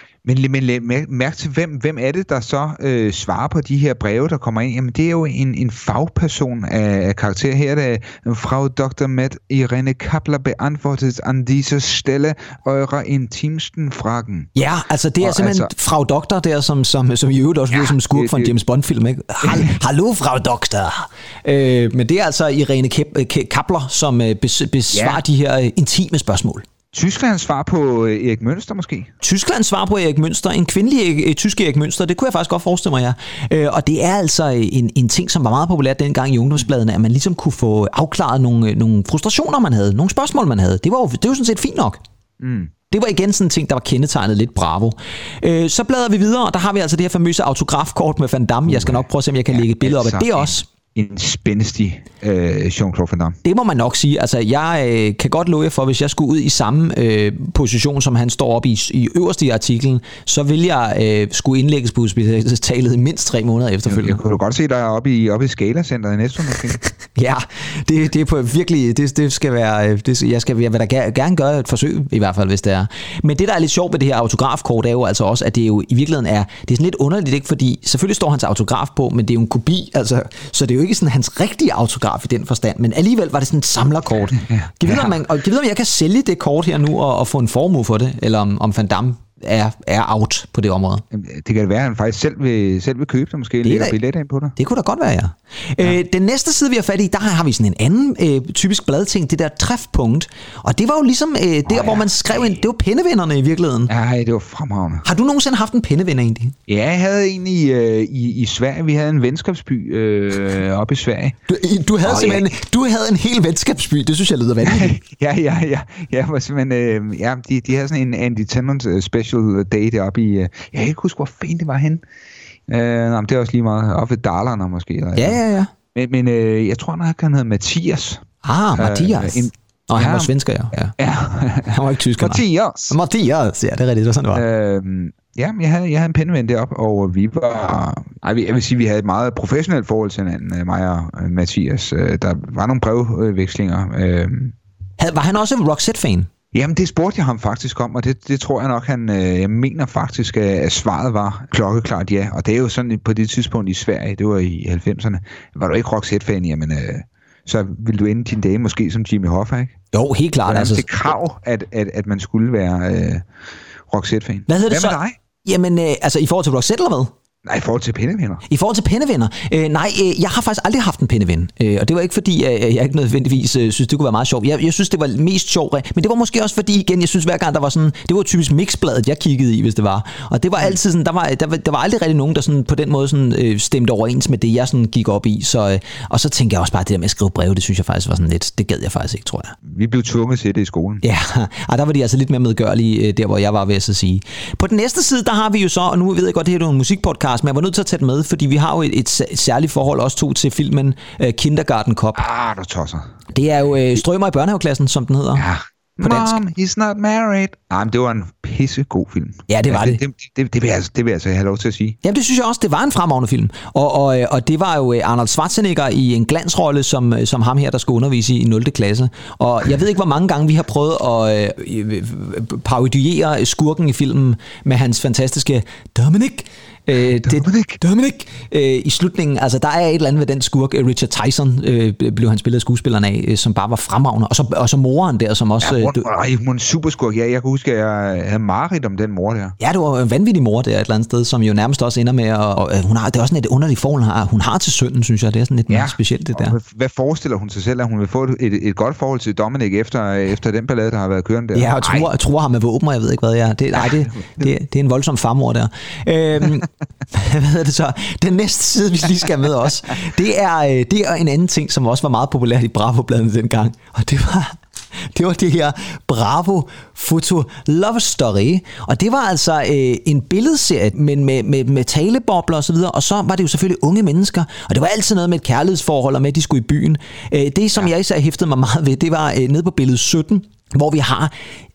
Men, men mærk til, hvem, hvem er det, der så øh, svarer på de her breve, der kommer ind? Jamen, det er jo en, en fagperson af, af karakter. Her er det Frau Dr. Med Irene Kapler beantwortet an dieser Stelle eure intimsten Fragen. Ja, altså det er og simpelthen altså, Frau Doktor der, som, som, som i øvrigt også ja, som skurk for en James Bond-film. Ikke? Hallo, Frau Doktor! Øh, men det er altså Irene Kapler, som øh, besvarer ja. de her øh, intime spørgsmål. Tysklands svar på øh, Erik Mønster måske? Tysklands svar på Erik Mønster, en kvindelig øh, tysk Erik Mønster, det kunne jeg faktisk godt forestille mig, ja. Øh, og det er altså en, en ting, som var meget populært dengang i ungdomsbladene, at man ligesom kunne få afklaret nogle, nogle frustrationer, man havde, nogle spørgsmål, man havde. Det var jo, det var sådan set fint nok. Mm. Det var igen sådan en ting, der var kendetegnet lidt bravo. Øh, så bladrer vi videre, og der har vi altså det her famøse autografkort med Van Damme. Jeg skal nok prøve at se, om jeg kan ja, lægge et billede op af det også en spændstig øh, Jean-Claude Van Damme. Det må man nok sige. Altså, jeg øh, kan godt love jer for, hvis jeg skulle ud i samme øh, position, som han står op i, i øverste i artiklen, så vil jeg øh, skulle indlægges på hospitalet mindst tre måneder efterfølgende. Jeg, kunne godt se dig oppe i, oppe i Scala-centeret i næste måske. ja, det, det er på virkelig, det, det skal være, øh, det, jeg, skal, jeg vil da gerne gøre et forsøg, i hvert fald, hvis det er. Men det, der er lidt sjovt ved det her autografkort, er jo altså også, at det jo i virkeligheden er, det er sådan lidt underligt, ikke? fordi selvfølgelig står hans autograf på, men det er jo en kopi, altså, så det er jo ikke sådan hans rigtige autograf i den forstand, men alligevel var det sådan et samlerkort. Ja, ja. Giv videre, om, man, og giv videre, om jeg kan sælge det kort her nu og, og få en formue for det, eller om, om Van Damme er, er out på det område. Det kan det være, at han faktisk selv vil, selv vil købe det, måske det lægger billet ind på det. Det kunne da godt være, ja. ja. Øh, den næste side, vi har fat i, der har vi sådan en anden øh, typisk bladting, det der træfpunkt. Og det var jo ligesom øh, der, oh, ja. hvor man skrev ind, det var pindevinderne i virkeligheden. Ja, det var fremragende. Har du nogensinde haft en pindevinder egentlig? Ja, jeg havde en i, øh, i, i Sverige. Vi havde en venskabsby øh, oppe i Sverige. Du, du, havde oh, simpelthen, ja. du havde en hel venskabsby, det synes jeg lyder vanvittigt. ja, ja, ja. ja, var simpelthen, øh, ja de, de havde sådan en Andy Tennant uh, special day deroppe i... Øh, jeg kan ikke huske, hvor fint det var hen. Øh, nej, det er også lige meget. Oppe ved Dalarna måske. Eller, ja, ja, ja. Men, men øh, jeg tror nok, han hedder Mathias. Ah, Mathias. Øh, en, og han ja, var svensker, ja. ja. ja. han var ikke tysker. Mathias. Mathias, ja, det er rigtigt, det var sådan, det var. Øh, ja, jeg havde, jeg havde en pindeven deroppe, og vi var... Ej, jeg vil sige, vi havde et meget professionelt forhold til hinanden, øh, mig og øh, Mathias. Der var nogle brevvekslinger. Var han også Roxette-fan? Jamen, det spurgte jeg ham faktisk om, og det, det tror jeg nok, han øh, jeg mener faktisk, at svaret var klokkeklart ja. Og det er jo sådan på det tidspunkt i Sverige, det var i 90'erne, var du ikke Roxette-fan, jamen, øh, så vil du ende din dage måske som Jimmy Hoffa, ikke? Jo, helt klart. Det er altså, krav, at, at, at man skulle være øh, Roxette-fan. Hvad hedder det Hvad så? dig? Jamen, øh, altså i forhold til Roxette eller hvad? Nej, i forhold til pindevenner. I forhold til pindevenner? Øh, nej, øh, jeg har faktisk aldrig haft en pindeven. Øh, og det var ikke fordi, øh, jeg ikke nødvendigvis øh, synes, det kunne være meget sjovt. Jeg, jeg synes, det var mest sjovt. Men det var måske også fordi, igen, jeg synes hver gang, der var sådan... Det var typisk mixbladet, jeg kiggede i, hvis det var. Og det var altid sådan... Der var, der var, der var aldrig rigtig nogen, der sådan, på den måde sådan, øh, stemte overens med det, jeg sådan gik op i. Så, øh, og så tænkte jeg også bare, det der med at skrive breve, det synes jeg faktisk var sådan lidt... Det gad jeg faktisk ikke, tror jeg. Vi blev tvunget til det i skolen. Ja, og der var de altså lidt mere medgørlige, øh, der hvor jeg var ved at sige. På den næste side, der har vi jo så... Og nu ved jeg godt, det her er en musikpodcast, men jeg var nødt til at tage den med, fordi vi har jo et, et, et særligt forhold også to til filmen uh, Kindergarten Cop. Ah, du tosser. Det er jo uh, Strømmer i børnehaveklassen, som den hedder. Ja, på dansk. Mom, he's not married. Ah, men det var en pissegod film. Ja, det var altså, det. Det, det, det, vil jeg, det vil jeg altså have lov til at sige. Jamen, det synes jeg også, det var en fremragende film. Og, og, og det var jo øh, Arnold Schwarzenegger i en glansrolle, som, øh, som ham her, der skulle undervise i 0. klasse. Og jeg ved ikke, hvor mange gange vi har prøvet at øh, parodiere skurken i filmen med hans fantastiske Dominic, Øh, Dominic. Det, Dominic. Øh, I slutningen, altså der er et eller andet ved den skurk, øh, Richard Tyson øh, blev han spillet af skuespilleren af, øh, som bare var fremragende. Og så, og så moren der, som også... Ja, hun, øh, hun er en superskurk. Ja, jeg kan huske, at jeg havde mareridt om den mor der. Ja, det var en vanvittig mor der et eller andet sted, som jo nærmest også ender med at... Og, hun har, det er også sådan et underligt forhold, hun har, hun har til sønnen, synes jeg. Det er sådan lidt ja. specielt, det der. Hvad forestiller hun sig selv, at hun vil få et, et, et godt forhold til Dominic efter, efter den ballade, der har været kørende der? Ja, og tror, tror ham med våben, og jeg ved ikke hvad jeg er. Det, nej, det, det, det er en voldsom farmor der. Øhm, hvad hedder det så? Den næste side, vi lige skal med os, det er, øh, det er en anden ting, som også var meget populært i Bravo-bladene dengang. Og det var, det var det her Bravo Foto Love Story. Og det var altså øh, en billedserie, men med, med, med talebobler og så videre. Og så var det jo selvfølgelig unge mennesker. Og det var altid noget med et kærlighedsforhold, og med at de skulle i byen. Øh, det, som ja. jeg især hæftede mig meget ved, det var øh, nede på billede 17, hvor vi har